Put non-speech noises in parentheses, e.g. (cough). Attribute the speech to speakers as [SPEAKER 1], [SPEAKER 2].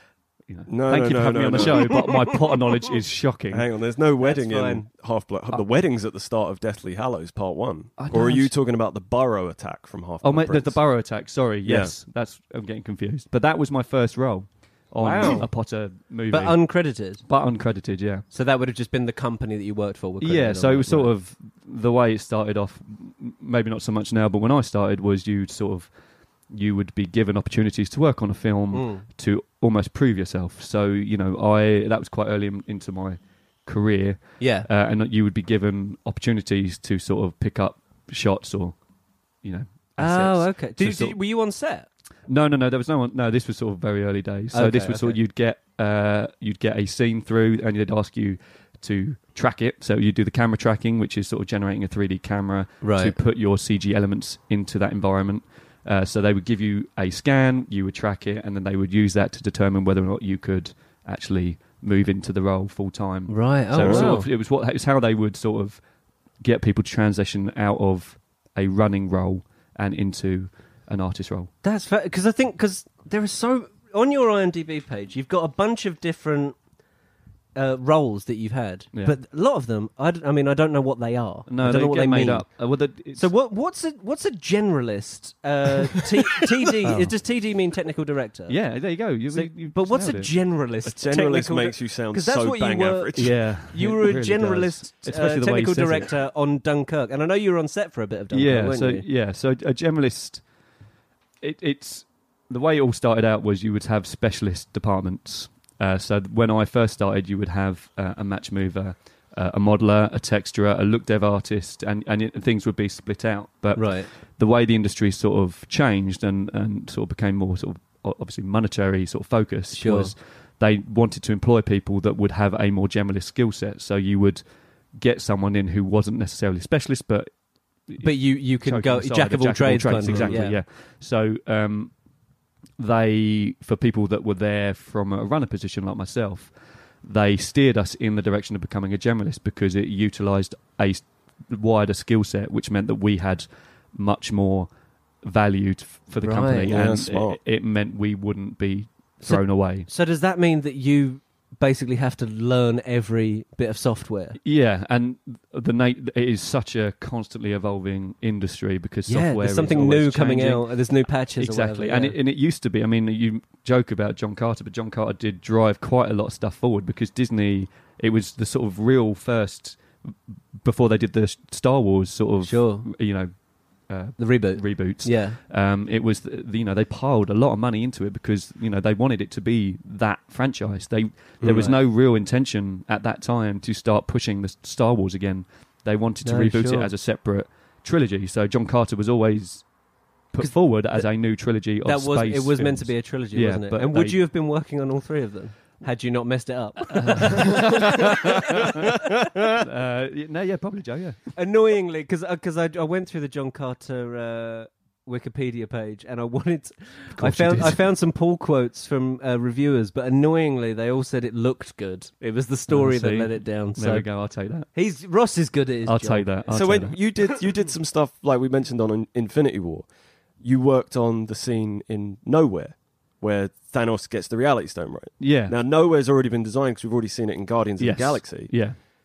[SPEAKER 1] You know,
[SPEAKER 2] No,
[SPEAKER 1] thank
[SPEAKER 2] no,
[SPEAKER 1] you for
[SPEAKER 2] no,
[SPEAKER 1] having
[SPEAKER 2] no,
[SPEAKER 1] me on the
[SPEAKER 2] no.
[SPEAKER 1] show, but
[SPEAKER 2] (laughs)
[SPEAKER 1] my Potter knowledge is shocking.
[SPEAKER 2] Hang on, there's no wedding in
[SPEAKER 3] fine.
[SPEAKER 2] Half Blood. The wedding's at the start of Deathly Hallows Part One.
[SPEAKER 1] I
[SPEAKER 2] Or are
[SPEAKER 1] don't-
[SPEAKER 2] you talking about the Burrow attack from Half Blood?
[SPEAKER 1] oh, mate, the,
[SPEAKER 2] Prince?
[SPEAKER 1] the Burrow attack. Sorry,
[SPEAKER 2] Yeah.
[SPEAKER 1] yes, that's I'm getting confused. But that was my first role on
[SPEAKER 3] Wow.
[SPEAKER 1] a Potter movie,
[SPEAKER 3] but uncredited.
[SPEAKER 1] but uncredited. Yeah,
[SPEAKER 3] So that would have just been the company that you worked for. Were
[SPEAKER 1] Yeah, so it was sort of the way it started off. m- Maybe not so much now, but when I started, was you would sort of you would be given opportunities to work on a film
[SPEAKER 3] Mm.
[SPEAKER 1] to almost prove yourself. So you know, I that was quite early in, into my career,
[SPEAKER 3] yeah.
[SPEAKER 1] uh, and you would be given opportunities to sort of pick up shots or you know.
[SPEAKER 3] Oh,
[SPEAKER 1] Uh, assets.
[SPEAKER 3] okay. Did,
[SPEAKER 1] sort-
[SPEAKER 3] did, were you on set?
[SPEAKER 1] No, no, no. There was no one. No, this was sort of very early days. So
[SPEAKER 3] Okay,
[SPEAKER 1] this was sort of
[SPEAKER 3] okay.
[SPEAKER 1] you'd get uh, you'd get a scene through, and they'd ask you to track it. So you do the camera tracking, which is sort of generating a 3D camera to put your CG elements into that environment. Uh, so they would give you a scan, you would track it, and then they would use that to determine whether or not you could actually move into the role full time.
[SPEAKER 3] Right.
[SPEAKER 1] so it
[SPEAKER 3] Oh,
[SPEAKER 1] was
[SPEAKER 3] wow.
[SPEAKER 1] sort of, it was what it was how they would sort of get people to transition out of a running role and into an artist role.
[SPEAKER 3] That's fair because I think because there are so on your IMDb page you've got a bunch of different uh, roles that you've had,
[SPEAKER 1] Yeah.
[SPEAKER 3] but a lot of them I, d- I mean I don't know what they are. I
[SPEAKER 1] No,
[SPEAKER 3] don't
[SPEAKER 1] they
[SPEAKER 3] know what
[SPEAKER 1] get
[SPEAKER 3] they
[SPEAKER 1] made
[SPEAKER 3] mean.
[SPEAKER 1] up. Uh, well, the, it's-
[SPEAKER 3] So what what's a what's a generalist? Uh, t-
[SPEAKER 1] (laughs)
[SPEAKER 3] TD
[SPEAKER 1] Oh.
[SPEAKER 3] does TD mean technical director?
[SPEAKER 1] yeah, there you go. You,
[SPEAKER 3] So-
[SPEAKER 1] you- you
[SPEAKER 3] but what's a
[SPEAKER 1] nailed it.
[SPEAKER 3] generalist?
[SPEAKER 2] A generalist
[SPEAKER 3] technical di-
[SPEAKER 2] makes you sound
[SPEAKER 3] 'Cause that's
[SPEAKER 2] so
[SPEAKER 3] what you
[SPEAKER 2] bang
[SPEAKER 3] were-
[SPEAKER 2] average.
[SPEAKER 1] Yeah,
[SPEAKER 3] you
[SPEAKER 1] (laughs) it
[SPEAKER 3] were a
[SPEAKER 1] really does.
[SPEAKER 3] generalist
[SPEAKER 1] Especially
[SPEAKER 3] uh,
[SPEAKER 1] the way he
[SPEAKER 3] technical
[SPEAKER 1] says it.
[SPEAKER 3] director on Dunkirk, and I know you were on set for a bit of Dunkirk,
[SPEAKER 1] yeah,
[SPEAKER 3] weren't
[SPEAKER 1] so
[SPEAKER 3] you?
[SPEAKER 1] yeah, so a generalist. It, it's the way it all started out was you would have specialist departments. Uh, so th- when I first started, you would have uh, a match mover, uh, a modeler, a texturer, a look dev artist, and and it, things would be split out. But
[SPEAKER 3] Right.
[SPEAKER 1] the way the industry sort of changed and, and sort of became more sort of o- obviously monetary sort of focus
[SPEAKER 3] Sure.
[SPEAKER 1] was they wanted to employ people that would have a more generalist skill set. So you would get someone in who wasn't necessarily a specialist, but
[SPEAKER 3] But you you can
[SPEAKER 1] choking
[SPEAKER 3] go
[SPEAKER 1] aside,
[SPEAKER 3] jack
[SPEAKER 1] a
[SPEAKER 3] of all trades, kind of,
[SPEAKER 1] exactly. Yeah. So um, they for people that were there from a runner position like myself, they steered us in the direction of becoming a generalist because it utilised a s- wider skill set, which meant that we had much more value t- for the
[SPEAKER 3] Right.
[SPEAKER 1] company,
[SPEAKER 2] Yeah,
[SPEAKER 1] and
[SPEAKER 2] smart.
[SPEAKER 1] it, it meant we wouldn't be
[SPEAKER 3] So-
[SPEAKER 1] thrown away.
[SPEAKER 3] So does that mean that you basically have to learn every bit of software?
[SPEAKER 1] Yeah, and the nat- it is such a constantly evolving industry because
[SPEAKER 3] yeah,
[SPEAKER 1] software
[SPEAKER 3] there's
[SPEAKER 1] is
[SPEAKER 3] something
[SPEAKER 1] always
[SPEAKER 3] new coming
[SPEAKER 1] changing.
[SPEAKER 3] out. There's new patches.
[SPEAKER 1] exactly
[SPEAKER 3] or whatever,
[SPEAKER 1] and
[SPEAKER 3] yeah.
[SPEAKER 1] it, and it used to be i mean you joke about john carter but john carter did drive quite a lot of stuff forward because disney it was the sort of real first before they did the star wars sort of
[SPEAKER 3] Sure.
[SPEAKER 1] you know uh,
[SPEAKER 3] the reboot.
[SPEAKER 1] reboots
[SPEAKER 3] yeah,
[SPEAKER 1] um, it was the, you know they piled a lot of money into it because you know they wanted it to be that franchise they there was
[SPEAKER 3] Right.
[SPEAKER 1] no real intention at that time to start pushing the star wars again they wanted to
[SPEAKER 3] No,
[SPEAKER 1] reboot
[SPEAKER 3] sure.
[SPEAKER 1] it as a separate trilogy so john carter was always put
[SPEAKER 3] 'Cause
[SPEAKER 1] forward as a new trilogy of
[SPEAKER 3] that was
[SPEAKER 1] space
[SPEAKER 3] it. Was meant to
[SPEAKER 1] films.
[SPEAKER 3] be a trilogy,
[SPEAKER 1] Yeah,
[SPEAKER 3] wasn't it?
[SPEAKER 1] but
[SPEAKER 3] And would
[SPEAKER 1] they-
[SPEAKER 3] you have been working on all three of them? had you not messed it up.
[SPEAKER 1] (laughs) Uh, y- no, yeah, probably Joe. Yeah,
[SPEAKER 3] Annoyingly, because because I, I went through the John Carter uh, Wikipedia page and I wanted, I
[SPEAKER 1] you
[SPEAKER 3] found
[SPEAKER 1] did.
[SPEAKER 3] I found some Paul quotes from uh, reviewers, but annoyingly they all said it looked good. It was the story that
[SPEAKER 1] Ah, see.
[SPEAKER 3] let it down.
[SPEAKER 1] there
[SPEAKER 3] so
[SPEAKER 1] we go. I'll take that.
[SPEAKER 3] he's Ross is good at his
[SPEAKER 1] I'll
[SPEAKER 3] job.
[SPEAKER 1] take that. I'll
[SPEAKER 2] so
[SPEAKER 1] take
[SPEAKER 2] when
[SPEAKER 1] that.
[SPEAKER 2] you did you did some stuff like we mentioned on In- Infinity War, you worked on the scene in Nowhere where Thanos gets the Reality Stone right.
[SPEAKER 1] yeah,
[SPEAKER 2] Now Nowhere's already been designed because we've already seen it in Guardians
[SPEAKER 1] Yes.
[SPEAKER 2] of the Galaxy.
[SPEAKER 1] yeah,